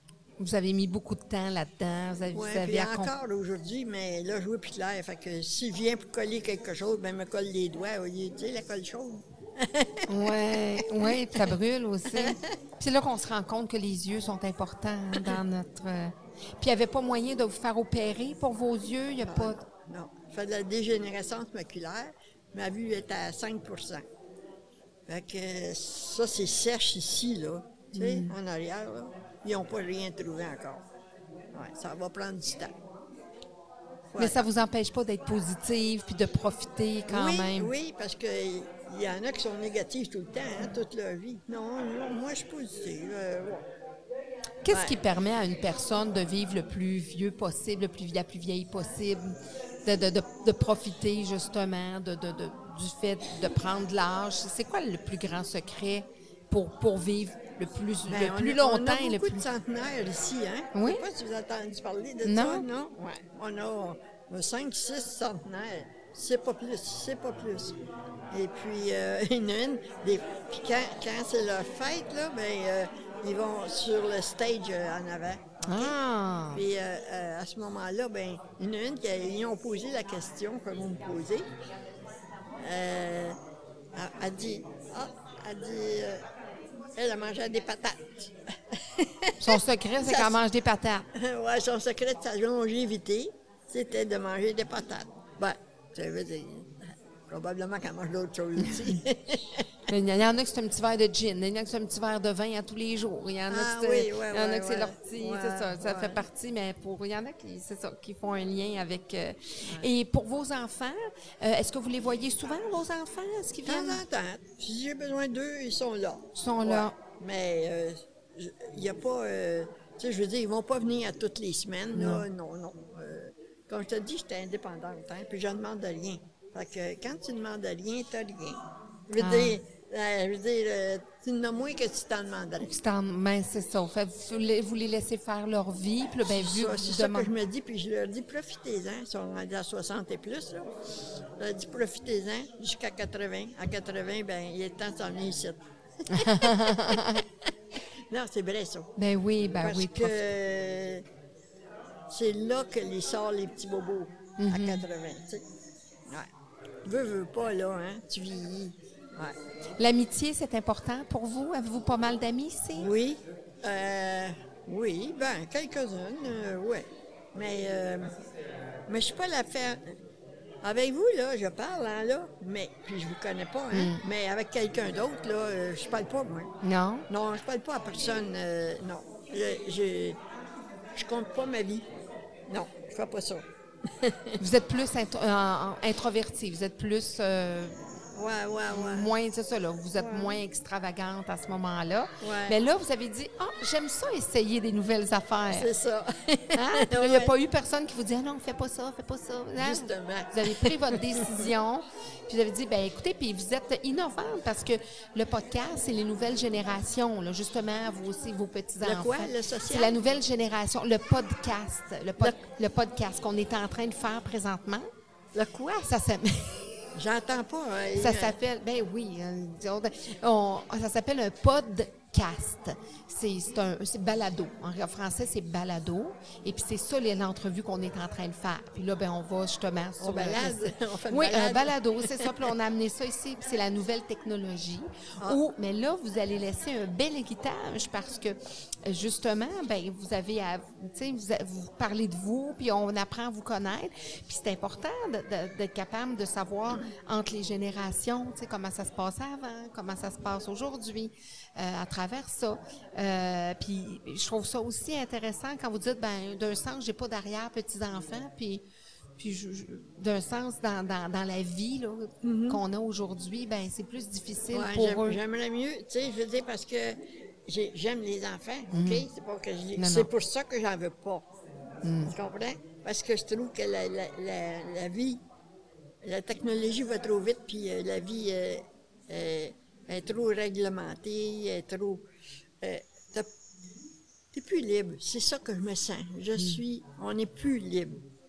Vous avez mis beaucoup de temps là-dedans. Vous avez, vous Ouais, avez puis accom- encore aujourd'hui, mais là, je vois plus clair. Fait que s'il vient pour coller quelque chose, ben, il me colle les doigts au lieu, tu sais, la colle chaude. Ouais, ouais, puis ça brûle aussi. Puis c'est là qu'on se rend compte que les yeux sont importants hein, dans notre. euh, Puis il n'y avait pas moyen de vous faire opérer pour vos yeux. Il n'y a pas. Non. Je fais de la dégénérescence maculaire. Ma vue est à 5 Fait que ça, c'est sèche ici, là. Tu sais, Mm. en arrière, là. Ils n'ont pas rien trouvé encore. Ouais, ça va prendre du temps. Faut Mais ça vous empêche pas d'être positive puis de profiter quand oui, même. Oui, parce qu'il y en a qui sont négatifs tout le temps, hein, toute leur vie. Non, non, moi, je suis positive. euh, ouais. Qu'est-ce Ouais. qui permet à une personne de vivre le plus vieux possible, le plus, la plus vieille possible, de, de- de- de profiter justement de, de- de- du fait de prendre de l'âge? C'est quoi le plus grand secret pour, pour vivre le plus, Ben, le on plus a- on a longtemps? et le beaucoup plus... de centenaires ici, hein? Oui. Je sais pas si vous avez entendu parler de Non. ça, non? Ouais. On a euh, cinq, six centenaires. C'est pas plus, c'est pas plus. Et puis, euh, il y en a une, des- puis quand, quand c'est leur fête, là, ben, euh, ils vont sur le stage euh, en avant. Ah! Puis euh, euh, à ce moment-là, ben, il y en a une qui a- ils ont posé la question que vous me posez. Euh, elle, elle dit, ah, elle dit, euh, elle a mangé des patates. Son secret, c'est Ça qu'elle se- mange des patates. ouais, son secret de sa longévité, c'était de manger des patates. Ben, ça veut dire, probablement qu'elle mange d'autres choses aussi. Il y en a que c'est un petit verre de gin, il y en a que c'est un petit verre de vin à tous les jours, il y en a Ah que c'est, oui, il y en ouais, a ouais, que c'est leur ouais. petit, Ouais, c'est ça, ça ouais. fait partie, mais pour, il y en a qui, c'est ça, qui font un lien avec. euh, Et pour vos enfants, euh, est-ce que vous les voyez souvent, vos enfants? Est-ce qu'ils De temps viennent? en temps, si j'ai besoin d'eux, ils sont là. Ils sont là. Mais euh, je- il n'y a pas. euh, tu sais, je veux dire, ils vont pas venir à toutes les semaines. là. Non, non. Euh, comme je te dis, j'étais indépendante, hein, puis je ne demande de rien. Fait que quand tu demandes de rien, tu rien. Je veux Ah. dire, euh, je veux dire euh, tu en as moins que tu t'en demanderais. C'est en main, c'est ça. Fait, que vous, les, vous les laissez faire leur vie, puis là, ben, vu Ça, que c'est vous ça que demandez- je me dis, puis je leur dis, profitez-en. Ils sont rendus à 60 et plus, là. Je leur dis, profitez-en jusqu'à 80. À 80, ben il est temps de s'en venir ici. non, c'est vrai, ça. Ben oui, ben Parce oui. que c'est là que les sort les petits bobos, à Mhm. 80, tu sais. Ouais. Veux, veux pas, là, hein, tu vieillis. Ouais. prof- L'amitié, c'est important pour vous? Avez-vous pas mal d'amis ici? Oui. Euh, oui, ben, quelques-unes, euh, ouais. Mais, euh, mais je suis pas la faire. Avec vous, là, je parle, hein, là, mais, puis je vous connais pas, hein, Mm. mais avec quelqu'un d'autre, là, euh, je parle pas, moi. Non? Non, je parle pas à personne, euh, non. Je, je, je compte pas ma vie. Non, je fais pas ça. Vous êtes plus intro- en- en- introverti, vous êtes plus... euh, Ouais, ouais, ouais. moins, c'est ça, là, vous êtes moins extravagante à ce moment-là. Ouais. Mais là, vous avez dit, ah, j'aime ça essayer des nouvelles affaires. C'est ça. Hein? Puis là, Il n'y a Ouais. pas eu personne qui vous dit, ah non, fais pas ça, fais pas ça. Hein? Justement. Vous avez pris votre décision, puis vous avez dit, ben écoutez, puis vous êtes innovante parce que le podcast, c'est les nouvelles générations, là, justement, vous aussi, vos petits-enfants. Le quoi, le social? C'est la nouvelle génération, le podcast, le, pod- le podcast qu'on est en train de faire présentement. Le quoi? Ça, ça... J'entends pas. hein, Ça hein, hein. ben, s'appelle, ben oui, euh, on- on- ça s'appelle un pod podcast. C'est c'est un c'est balado. En français, c'est balado. Et puis c'est ça les- l'entrevue qu'on est en train de faire. Puis là, ben on va justement sur On le- balade. On fait une oui, balade. un balado, c'est ça. Puis là, on a amené ça ici, puis c'est la nouvelle technologie. Ah. Où- mais là, vous allez laisser un bel héritage parce que, euh, justement, ben vous avez à, tu sais, vous, a- vous parlez de vous, puis on apprend à vous connaître. Puis c'est important de- de- d'être capable de savoir entre les générations, tu sais, comment ça se passait avant, comment ça se passe aujourd'hui, euh, à travers ça. Euh, puis je trouve ça aussi intéressant quand vous dites, ben d'un sens, j'ai pas d'arrière petits-enfants, puis... Puis je- je- d'un sens, dans, dans, dans la vie là, qu'on a aujourd'hui, ben c'est plus difficile Mm-hmm. Ouais, pour eux. j'aime- J'aimerais mieux, tu sais, je veux dire, parce que j'ai- j'aime les enfants, OK? C'est pas que je les- Mm. Non, C'est non. Mm. pour ça que j'en veux pas. Tu comprends? Parce que je trouve que la, la, la, la vie, la technologie va trop vite, puis euh, la vie euh, euh, est trop réglementée, est trop... Euh, t'as- T'es plus libre. C'est ça que je me sens. Je Mm. suis... On n'est plus libre.